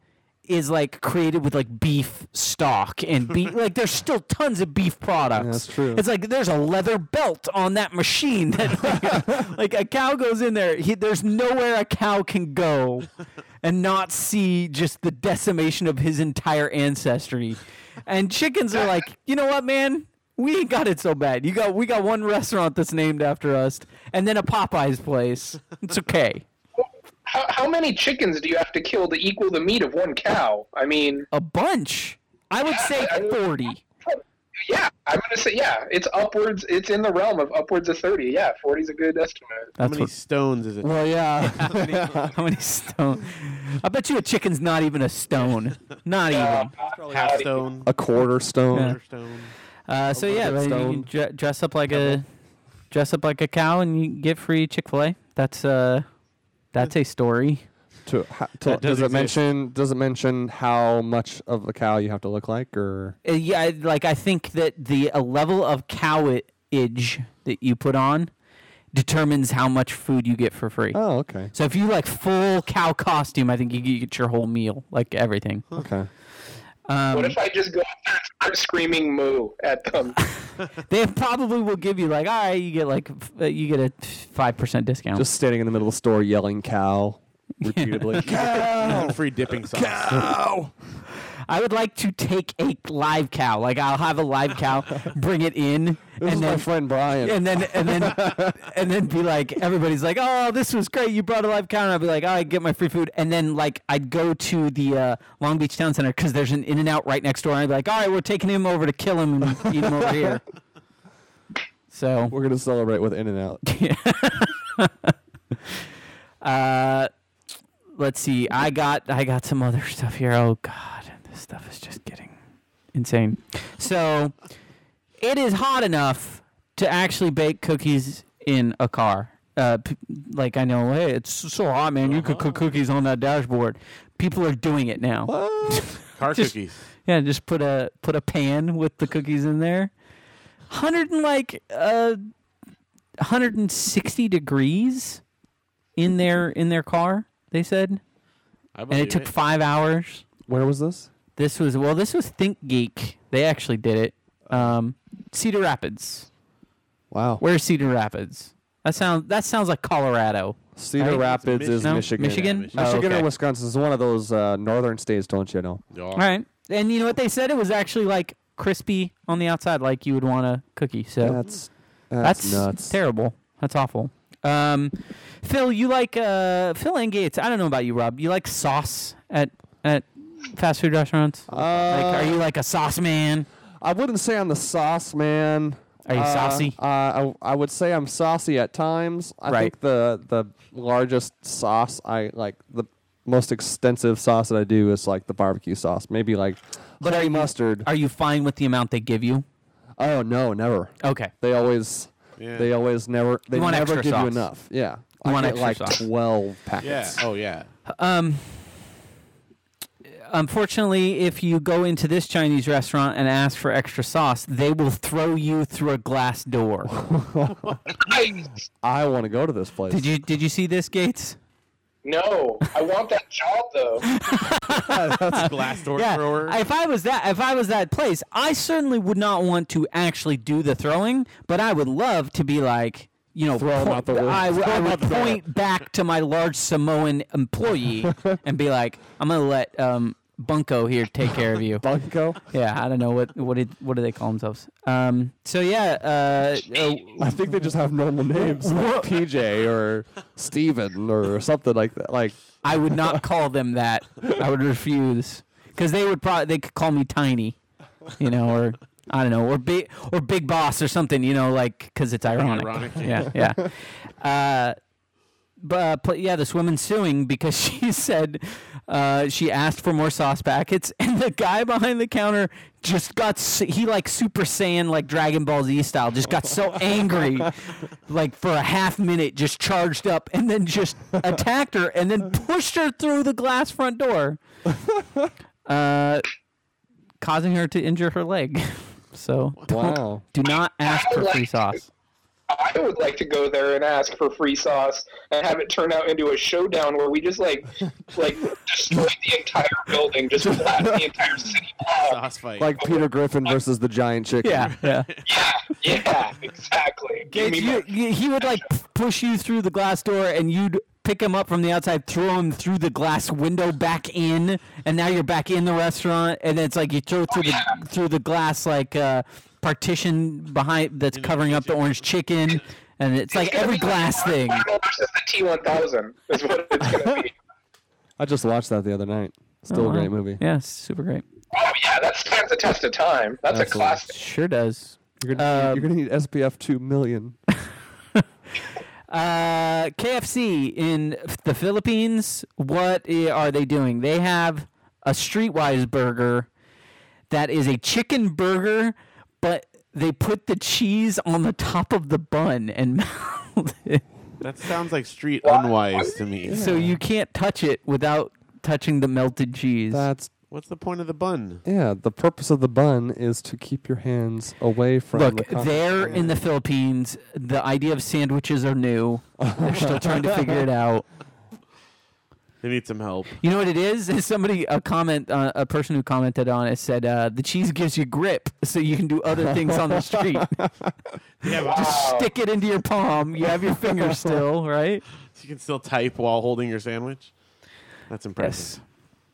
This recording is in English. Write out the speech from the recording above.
is like created with like beef stock and beef like there's still tons of beef products. that's true. It's like there's a leather belt on that machine that like, a cow goes in there. He, there's nowhere a cow can go and not see just the decimation of his entire ancestry. And chickens are like, you know what, man? We ain't got it so bad. You got we got one restaurant that's named after us, and then a Popeyes place. It's okay. How, how many chickens do you have to kill to equal the meat of one cow? I mean, A bunch. I would say forty. yeah, I'm gonna say yeah. It's upwards. It's in the realm of upwards of thirty. Yeah, forty's a good estimate. how That's many what, stones is it? Well, yeah. how many stone. I bet you a chicken's not even a stone. Not Um, even. Half stone, a quarter stone. Yeah. quarter stone. Uh, so yeah, Red you Stone. can dre- dress up like a dress up like a cow and you get free Chick Fil A. That's uh, that's a story. To, ha, to, That does does, it exist. mention? Does it mention how much of the cow you have to look like, or Uh, yeah, I- like I think that the a level of cowage that you put on determines how much food you get for free. oh, okay, So if you like full cow costume, I think you get your whole meal, like everything. okay. What if I just go up there and start screaming moo at them? They probably will give you like, all right, you get like f- uh, you get a five percent discount. Just standing in the middle of the store yelling "cow" repeatedly. And free Oh, dipping sauce. I would like to take a live cow. Like I'll have a live cow, bring it in, This is and my then friend Brian. and then and then and then be like, everybody's like, "Oh, this was great! You brought a live cow." And I'd be like, "All right, get my free food." And then like I'd go to the uh, Long Beach Town Center because there's an In and Out right next door, and I'd be like, "All right, we're taking him over to kill him and eat him over here." So We're gonna celebrate with In and Out. Uh, let's see. I got I got some other stuff here. Oh God, this stuff is just getting insane. So it is hot enough to actually bake cookies in a car. Uh, p- like I know, hey, it's so hot, man. You could cook cookies on that dashboard. People are doing it now. Car Just- cookies. Yeah, just put a put a pan with the cookies in there. Hundred and like uh, hundred and sixty degrees in their in their car. They said, I and believe it took five hours. Where was this? This was well, this was Think Geek. They actually did it. Um, Cedar Rapids. Wow. Where's Cedar Rapids? That sounds that sounds like Colorado. I Cedar think it's Rapids is Michigan. No, Michigan. Michigan. Michigan. Oh, Michigan okay. or Wisconsin is one of those uh, northern states, don't you know? Yeah. All right. And you know what they said? It was actually like crispy on the outside, like you would want a cookie. So That's that's, That's nuts. terrible. That's awful. Um, Phil, you like uh, Phil and Gates. I don't know about you, Rob. You like sauce at at fast food restaurants? like, Uh, are you like a sauce man? I wouldn't say I'm the sauce man. Are you Uh, saucy? Uh, I, I would say I'm saucy at times. I Right. think the the largest sauce I like the most extensive sauce that I do is like the barbecue sauce. Maybe like But are honey you- mustard. Are you fine with the amount they give you? oh no, never. Okay. They always Yeah. they always never they want never extra give sauce. you enough. Yeah. One I get extra like sauce. twelve Yeah. packets. Oh yeah. Unfortunately, if you go into this Chinese restaurant and ask for extra sauce, they will throw you through a glass door. Nice. I want to go to this place. did you did you see this, Gates? No, I want that job though. Glass door Yeah. thrower. If I was that if I was that place, I certainly would not want to actually do the throwing, but I would love to be like you know, Throw 'em po- out the window. I, would- Throw I 'em would out the point back to my large Samoan employee and be like, "I'm gonna let um, Bunko here take care of you." Bunko? yeah, I don't know what what did, what do they call themselves. Um, so yeah, uh, uh, I think they just have normal names, like PJ or Steven or something like that. Like I would not call them that. I would refuse because they would probably they could call me tiny, you know, or I don't know, or big or big boss or something, you know, like because it's ironic. Ironic, Yeah, yeah. uh, but uh, pl- yeah, this woman suing because she said uh, she asked for more sauce packets, and the guy behind the counter just got s- he like Super Saiyan like Dragon Ball Z style just got so angry, like for a half minute just charged up and then just attacked her and then pushed her through the glass front door, uh, causing her to injure her leg. So don't- wow. do not ask for free sauce. I would like to go there and ask for free sauce and have it turn out into a showdown where we just like like destroy the entire building, just blast the entire city block. Sauce fight. Like Peter Griffin versus the giant chicken. Yeah, yeah. Yeah, yeah, exactly. Give me you, my- you- he would like p- push you through the glass door, and you'd pick him up from the outside, throw him through the glass window back in, and now you're back in the restaurant, and it's like you throw through the yeah. through the glass like uh, partition behind that's covering up the orange chicken, and it's like every glass thing. Arnold versus the T1000 is what it's gonna be. I just watched that the other night. Still a great movie. Yeah, it's super great. Oh yeah, that stands the test of time. That's Absolutely. a classic. Sure does. You're gonna, you're gonna need SPF two million. Uh, KFC in the Philippines, what i- are they doing? They have a Streetwise burger that is a chicken burger, but they put the cheese on the top of the bun and melt it. that sounds like street unwise to me. So you can't touch it without touching the melted cheese. That's What's the point of the bun? yeah. The purpose of the bun is to keep your hands away from. the Look, con- there in the Philippines, the idea of sandwiches are new. They're still trying to figure it out. They need some help. You know what it is? Somebody a comment uh, a person who commented on it said uh, the cheese gives you grip, so you can do other things on the street. Yeah, uh, Oh, Just stick it into your palm. You have your finger still, right? you can still type while holding your sandwich. That's impressive. that